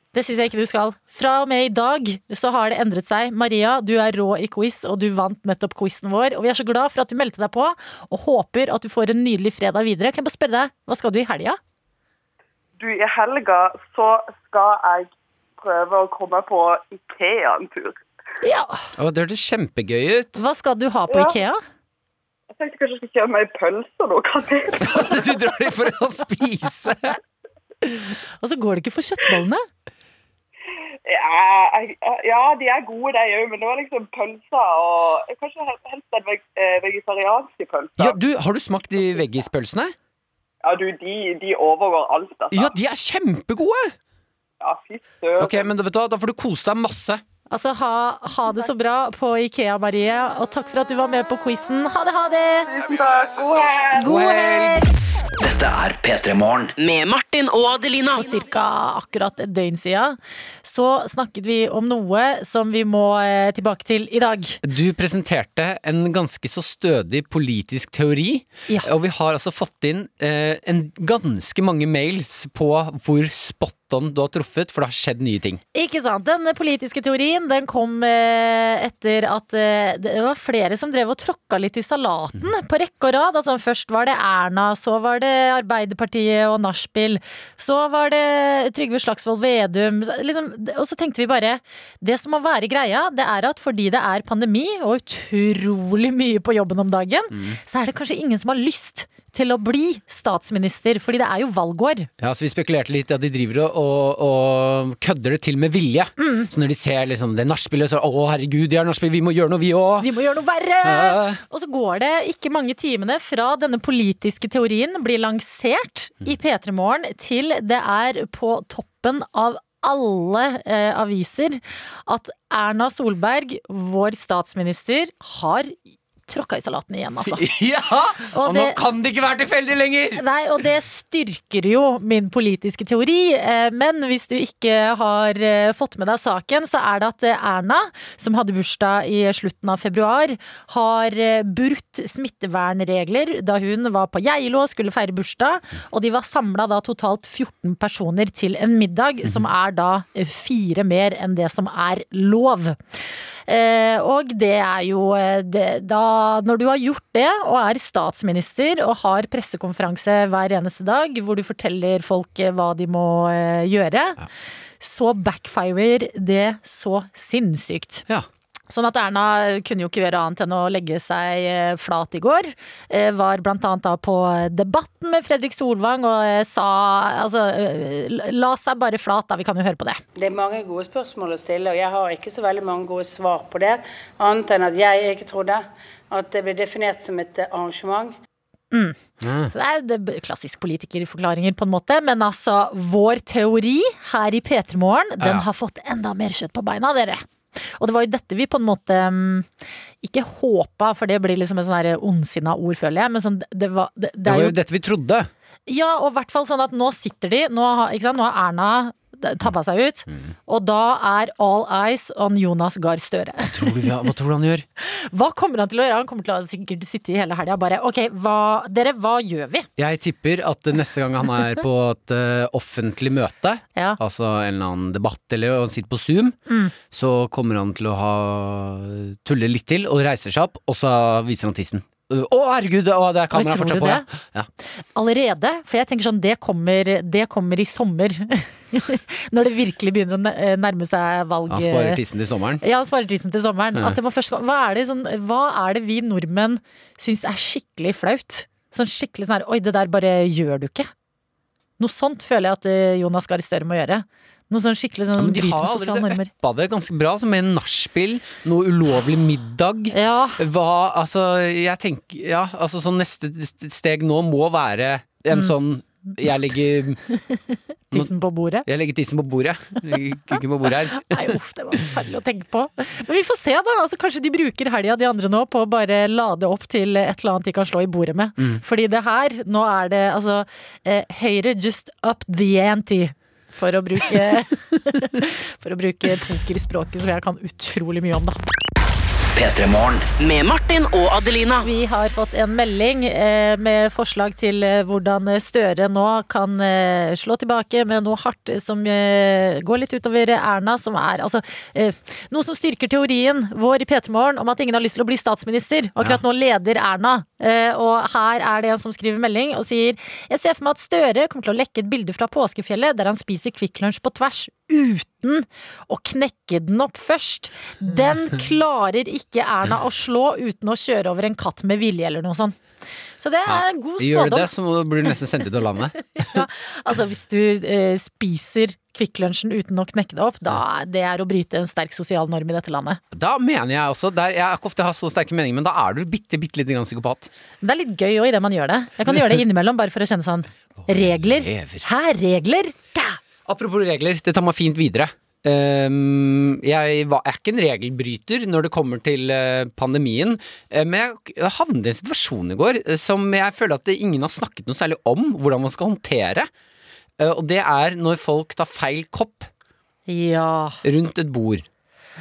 Det syns jeg ikke du skal. Fra og med i dag så har det endret seg. Maria, du er rå i quiz, og du vant nettopp quizen vår. Og vi er så glad for at du meldte deg på, og håper at du får en nydelig fredag videre. Kan jeg bare spørre deg, hva skal du i helga? Du, i helga så skal jeg prøve å komme på Ikea en tur. Ja. Å, det hørtes kjempegøy ut. Hva skal du ha på Ja. Ikea? Jeg tenkte kanskje jeg skulle kjøpe meg pølse nå, kan jeg? Du drar dit for å spise. Og så går det ikke for kjøttbollene. Ja, jeg, ja, de er gode de òg, men det var liksom pølser og Kanskje hel- helst en veg, eh, vegetariansk pølse. Ja, Ja. du, har du smakt de veggispølsene? du, de, de overgår alt, altså. Ja, de er kjempegode! Ja, fy søren. Ok, men vet du, hva, Da får du kose deg masse. Altså, ha, ha det så bra på Ikea, Marie, og takk for at du var med på quizen. Ha det, ha det! Tusen takk. God helg! God helg! Dette er P3 Morgen. Med Martin og Adelina. for ca. akkurat et døgn siden, så snakket vi om noe som vi må eh, tilbake til i dag. Du presenterte en ganske så stødig politisk teori, Ja. og vi har altså fått inn eh, en ganske mange mails på hvor spot on du har truffet, for det har skjedd nye ting. Ikke sant? Den politiske teorien den kom eh, etter at eh, det var flere som drev og tråkka litt i salaten på rekke og rad. Altså, først var det Erna, så var det Arbeiderpartiet og Nachspiel. Så var det Trygve Slagsvold Vedum. Så- Liksom, og så tenkte vi bare Det som må være greia, det er at fordi det er pandemi og utrolig mye på jobben om dagen, så er det kanskje ingen som har lyst til å bli statsminister, fordi det er jo valgår. Ja, så Vi spekulerte litt i at de driver og, og, og kødder det til med vilje. Mm. Så når de ser liksom det nachspielet, så å herregud, de er nachspiel, vi må gjøre noe, vi òg. Vi må gjøre noe verre! Ja. Og så går det ikke mange timene fra denne politiske teorien blir lansert i P3 Morgen, til det er på toppen av alle eh, aviser at Erna Solberg, vår statsminister, har tråkka i salaten igjen, altså. Ja! Og, Og nå det- kan det ikke være tilfeldig lenger! Nei, og det styrker jo min politiske teori. eh, Men hvis du ikke har eh, fått med deg saken, så er det at eh, Erna, som hadde bursdag i slutten av februar, har eh, brutt smittevernregler da hun var på Geilo og skulle feire bursdag. Og de var samla da totalt 14 personer til en middag, som er da eh, fire mer enn det som er lov. Eh, og det er jo eh, det, da, Når du har gjort det, og er statsminister og har pressekonferanse hver eneste dag, hvor du forteller folk eh, hva de må eh, gjøre, så backfirer det så sinnssykt. Ja. Sånn at Erna kunne jo ikke gjøre annet enn å legge seg eh, flat i går. Eh, Var blant annet da på eh, Debatten med Fredrik Solvang og eh, sa Altså, eh, la seg bare flat, da. Vi kan jo høre på det. Det er mange gode spørsmål å stille, og jeg har ikke så veldig mange gode svar på det. Annet enn at jeg ikke trodde at det ble definert som et eh, arrangement. Så det er jo det klassisk politikerforklaringer på en måte, men altså, vår teori her i P3morgen, den Ja. har fått enda mer kjøtt på beina, dere. Og det var jo dette vi på en måte mm, ikke håpa, for det blir liksom et sånn her ondsinna ord, føler jeg, men sånn, det, var, det, det Det er var jo jo dette vi trodde. ja, og i hvert fall sånn at nå sitter de Nå har, ikke sant? Nå har Erna tabba seg ut. Mm. Og da er all eyes on Jonas Gahr Støre. Tror du, vi har- hva tror du han gjør? Hva kommer han til å gjøre? Han kommer til å sikkert sitte i hele helga og bare OK, hva, dere, hva gjør vi? Jeg tipper at neste gang han er på et eh, offentlig møte, Ja. altså en eller annen debatt eller og han sitter på Zoom, så kommer han til å ha tulle litt til og reiser seg opp, og så viser han tissen. Å, herregud, å, det er kamera Oi, tror fortsatt du på! det? Ja. Allerede? For jeg tenker sånn, det kommer, det kommer i sommer. Når det virkelig begynner å n- nærme seg valg. eh, Han sparer tissen til sommeren. Ja, han sparer tissen til sommeren. At det må først, hva, er det, sånn, hva er det vi nordmenn syns er skikkelig flaut? Sånn skikkelig sånn her Oi, det der bare gjør du ikke. Noe sånt føler jeg at eh, Jonas Gahr Støre må gjøre. Noe sånn skikkelig sånn Men de bryt har med sosiale allerede normer. uppa det ganske bra, som med nachspiel, noe ulovlig middag. Ja. Hva, altså, jeg tenker Ja, altså, sånn neste st- steg nå må være Mm. en sånn Jeg legger Tissen på bordet. Jeg legger tissen på bordet. Legger Kukken på bordet her. Nei, uff, det var forferdelig å tenke på. Men vi får se, da. Altså, kanskje de bruker helga de andre nå på å bare lade opp til et eller annet de kan slå i bordet med. Fordi det her, nå er det altså eh, Høyre just up the ante. For å bruke For å bruke pokerspråket som jeg kan utrolig mye om, da. Med Martin og Adelina. Vi har fått en melding eh, med forslag til eh, hvordan Støre nå kan eh, slå tilbake med noe hardt som eh, går litt utover Erna, som er altså eh, Noe som styrker teorien vår i P3 Morgen om at ingen har lyst til å bli statsminister. Akkurat nå leder Erna. Eh, og her er det en som skriver melding og sier Jeg ser for meg at Støre kommer til å lekke et bilde fra påskefjellet der han spiser Kvikk Lunsj på tvers uten å knekke den opp først. Den klarer ikke Erna å slå uten å kjøre over en katt med vilje eller noe sånt. Så det er en god Gjør du det, spådom. så må- blir du nesten sendt ut av landet. Altså hvis du eh, spiser Kvikk Lunsjen uten å knekke det opp, da er det er å bryte en sterk sosial norm i dette landet. Da mener jeg også der, Jeg har ikke ofte hatt så sterke meninger, men da er du bitte, bitte lite grann psykopat. Men det er litt gøy òg idet man gjør det. Jeg kan gjøre det innimellom bare for å kjenne sånn Regler? lever. Hæ, regler? Gah! Apropos regler, det tar meg fint videre. Ehm, jeg var- er ikke en regelbryter når det kommer til eh, pandemien, eh, men jeg havnet i en situasjon i går eh, som jeg føler at det- ingen har snakket noe særlig om hvordan man skal håndtere. Eh, og det er når folk tar feil kopp Ja. rundt et bord.